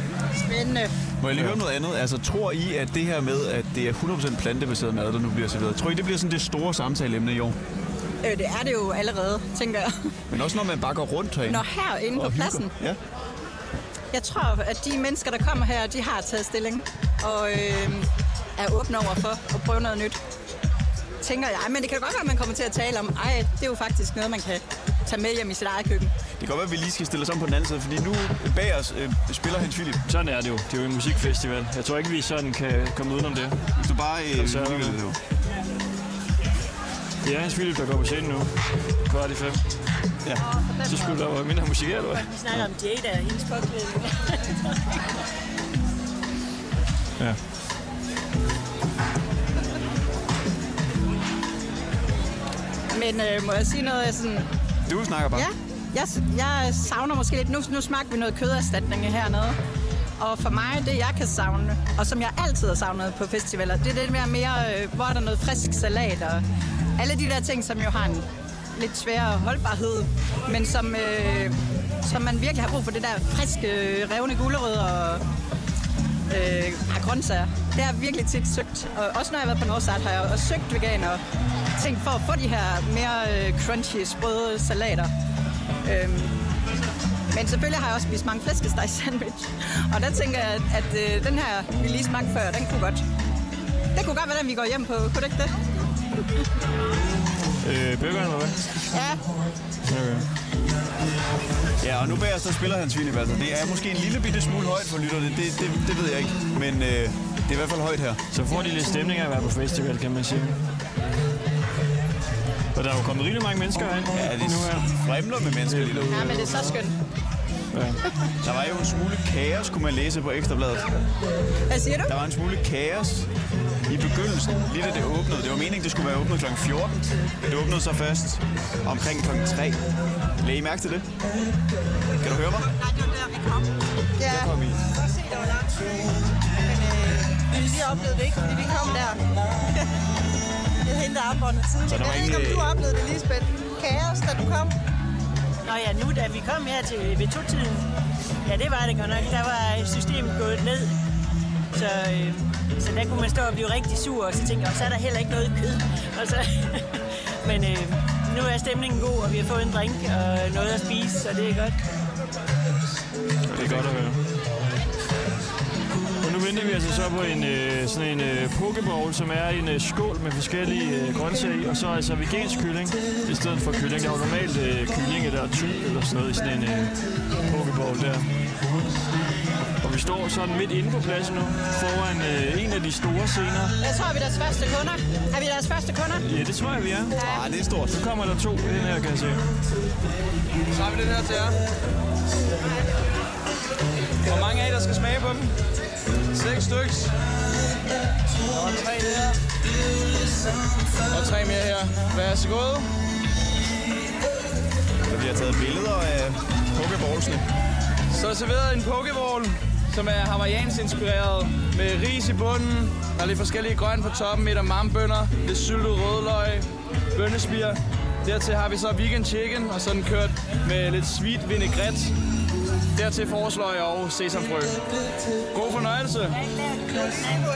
Spændende. Må jeg lige høre om noget andet? Altså, tror I, at det her med, at det er 100% plantebaseret mad, der nu bliver serveret, tror I, det bliver sådan det store samtaleemne i år? Øh, det er det jo allerede, tænker jeg. Men også når man bare går rundt herinde. Nå, herinde på og hygger. pladsen. Ja. Jeg tror, at de mennesker, der kommer her, de har taget stilling og øh, er åbne over for at prøve noget nyt. Tænker jeg, men det kan da godt være, at man kommer til at tale om, ej, det er jo faktisk noget, man kan tage med hjem i sit eget køkken. Det kan godt være, at vi lige skal stille os om på den anden side, fordi nu bag os øh, spiller Hans Philip. Sådan er det jo. Det er jo en musikfestival. Jeg tror ikke, vi sådan kan komme udenom det. Hvis du bare... Øh, så, det jo. Det er Hans Philip, der går på scenen nu. Kvart i fem. Ja. Så skulle der være mindre musik, eller hvad? Vi snakker om Jada og hendes påklædning. Ja. Men øh, må jeg sige noget? Jeg Sådan, Du snakker bare. Ja, jeg, jeg savner måske lidt. Nu, nu smagte vi noget køderstatning hernede. Og for mig, det jeg kan savne, og som jeg altid har savnet på festivaler, det er det der mere, øh, hvor er der noget frisk salat og alle de der ting, som jo har en lidt sværere holdbarhed, men som, øh, som man virkelig har brug for det der friske, øh, revne gulerødder og øh, har grøntsager. Det har jeg virkelig tit søgt. Og også når jeg har været på Nordsat, har jeg også søgt veganer. Tænkt for at få de her mere øh, crunchy, sprøde salater. Øhm, men selvfølgelig har jeg også spist mange flæskesteg sandwich. Og der tænker jeg, at, at øh, den her, vi lige smagte før, den kunne godt. Det kunne godt være, den vi går hjem på. Kunne det ikke det? Øh, bøgerne, eller hvad? Ja. Okay. Ja, og nu bag os, der spiller Hans Wienerwasser. Det er måske en lille bitte smule højt for lytterne, det, det, det ved jeg ikke. Men øh, det er i hvert fald højt her. Så får de lidt stemning af at være på festival, kan man sige. Og der er jo kommet rigtig mange mennesker herind. Ja, det fremler med mennesker lige derude. Ja, men det er så skønt. Ja. Der var jo en smule kaos, kunne man læse på Ekstrabladet. Hvad siger du? Der var en smule kaos i begyndelsen, lige da det åbnede. Det var meningen, det skulle være åbnet kl. 14. Det åbnede så først omkring kl. 3. Læg I mærke til det? Kan du høre mig? Nej, det var der, vi kom. Ja. Der kom I. Jeg kan se, der var langt. Men øh, vi oplevede det ikke, fordi vi kom der. Jeg havde hentet armbåndet tidligt. Så der var Jeg ved ikke, om ingen, du øh, oplevede det, Lisbeth. Kaos, da du kom. Nå ja, nu da vi kom her til ved to-tiden, ja det var det godt nok, der var øh, systemet gået ned. Så, øh, så der kunne man stå og blive rigtig sur, og så tænkte jeg, "Og så er der heller ikke noget kød. Og så, men øh, nu er stemningen god, og vi har fået en drink og noget at spise, så det er godt. Det er godt at høre. Og nu venter vi altså så på en øh, sådan en øh, pokeball, som er en øh, skål med forskellige øh, grøntsager i, og så altså vegansk kylling i stedet for kylling. Der er jo normalt øh, kylling eller tyl eller sådan noget i sådan en øh, pokeball der. Og vi står sådan midt inde på pladsen nu, foran øh, en af de store scener. Jeg tror, vi er deres første kunder. Er vi deres første kunder? Ja, det tror jeg, vi er. Ah, det er stort. Nu kommer der to i den her, kan jeg se. Så har vi den her til jer. Hvor mange af jer, der skal smage på dem? Seks styks. Der var tre der. Og tre mere her. Vær så god. Der bliver taget billeder af pokeballsene. Så er serveret en pokeball, som er hawaiians inspireret med ris i bunden. Der er lidt forskellige grøn på toppen, et af marmbønder, lidt syltet rødløg, bønnespir. Dertil har vi så vegan chicken, og sådan kørt med lidt sweet vinaigrette. Dertil forsløg og sesamfrø. God fornøjelse.